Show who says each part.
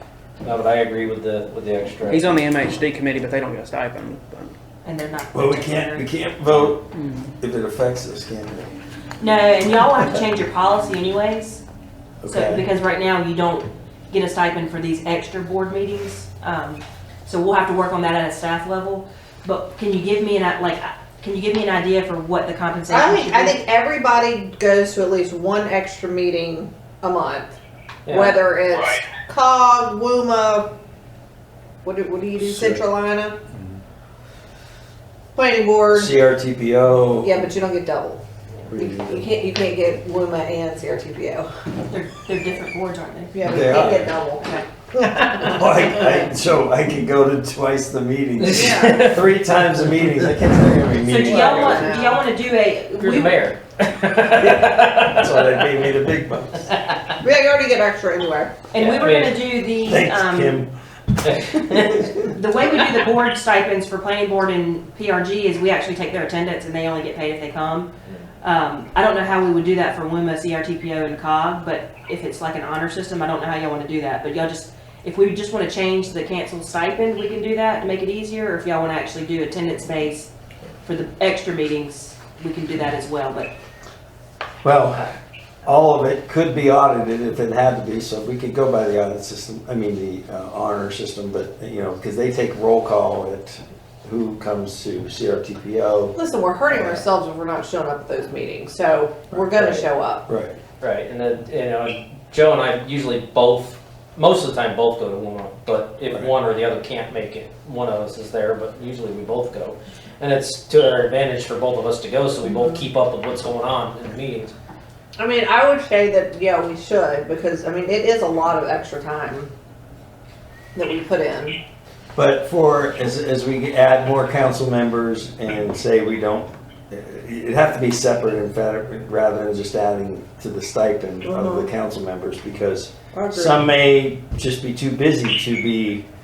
Speaker 1: No, but I agree with the, with the extra.
Speaker 2: He's on the MHD committee, but they don't get a stipend. but-
Speaker 3: And they're not.
Speaker 4: Well, we can't, we can't vote
Speaker 3: Hmm.
Speaker 4: if it affects us, can we?
Speaker 3: No, and y'all will have to change your policy anyways. So,
Speaker 4: Okay.
Speaker 3: because right now you don't get a stipend for these extra board meetings. Um, so we'll have to work on that at a staff level. But can you give me an, i- like, uh, can you give me an idea for what the compensation
Speaker 5: I
Speaker 3: should
Speaker 5: think
Speaker 3: be?
Speaker 5: I think everybody goes to at least one extra meeting a month,
Speaker 1: Yeah.
Speaker 5: whether it's
Speaker 6: Right.
Speaker 5: COG, WUMA, what do, what do you do,
Speaker 4: Sure.
Speaker 5: Central Ina? Planning board.
Speaker 4: CRTPO.
Speaker 5: Yeah, but you don't get double.
Speaker 4: oh. we
Speaker 5: You,
Speaker 4: do
Speaker 5: you
Speaker 4: that.
Speaker 5: can't you can't get WUMA and CRTPO.
Speaker 3: They're, they're different boards, aren't they?
Speaker 5: Yeah, we
Speaker 4: They
Speaker 5: can't
Speaker 4: are.
Speaker 5: get double.
Speaker 4: Like, Oh, I, so I can go to twice the meetings,
Speaker 5: Yeah.
Speaker 4: three times the meetings. I can't tell you how many
Speaker 3: So do
Speaker 4: meetings.
Speaker 3: y'all
Speaker 4: I go to.
Speaker 3: want, do y'all wanna do a?
Speaker 1: You're
Speaker 3: we-
Speaker 1: the mayor.
Speaker 4: That's why they paid me the big bucks.
Speaker 5: Yeah, you already get extra anywhere.
Speaker 3: And we
Speaker 1: Yeah,
Speaker 3: were
Speaker 1: I mean-
Speaker 3: gonna do the,
Speaker 4: Thanks,
Speaker 3: um,
Speaker 4: Kim.
Speaker 3: the way we do the board stipends for planning board and PRG is we actually take their attendance and they only get paid if they come. Um, I don't know how we would do that for WUMA, CRTPO and COG, but if it's like an honor system, I don't know how y'all wanna do that, but y'all just, if we just wanna change the canceled stipend, we can do that to make it easier, or if y'all wanna actually do attendance based for the extra meetings, we can do that as well, but
Speaker 4: Well, all of it could be audited if it had to be, so we could go by the audit system, I mean, the uh, honor system, but, you know, because they take roll call at who comes to CRTPO.
Speaker 5: Listen, we're hurting ourselves if we're not showing up at those meetings, so we're gonna
Speaker 1: Right.
Speaker 5: show up.
Speaker 4: Right.
Speaker 1: Right, and then, you know, Joe and I usually both, most of the time both go to one, but if
Speaker 4: Right.
Speaker 1: one or the other can't make it, one of us is there, but usually we both go. And it's to our advantage for both of us to go, so we
Speaker 5: Mm-hmm.
Speaker 1: both keep up with what's going on in the meetings.
Speaker 5: I mean, I would say that yeah, we should because I mean it is a lot of extra time that we put in.
Speaker 4: But for, as, as we add more council members and say we don't, it'd have to be separate and fed- rather than just adding to the stipend of
Speaker 5: Mhm.
Speaker 4: the council members, because Some may just be too busy to be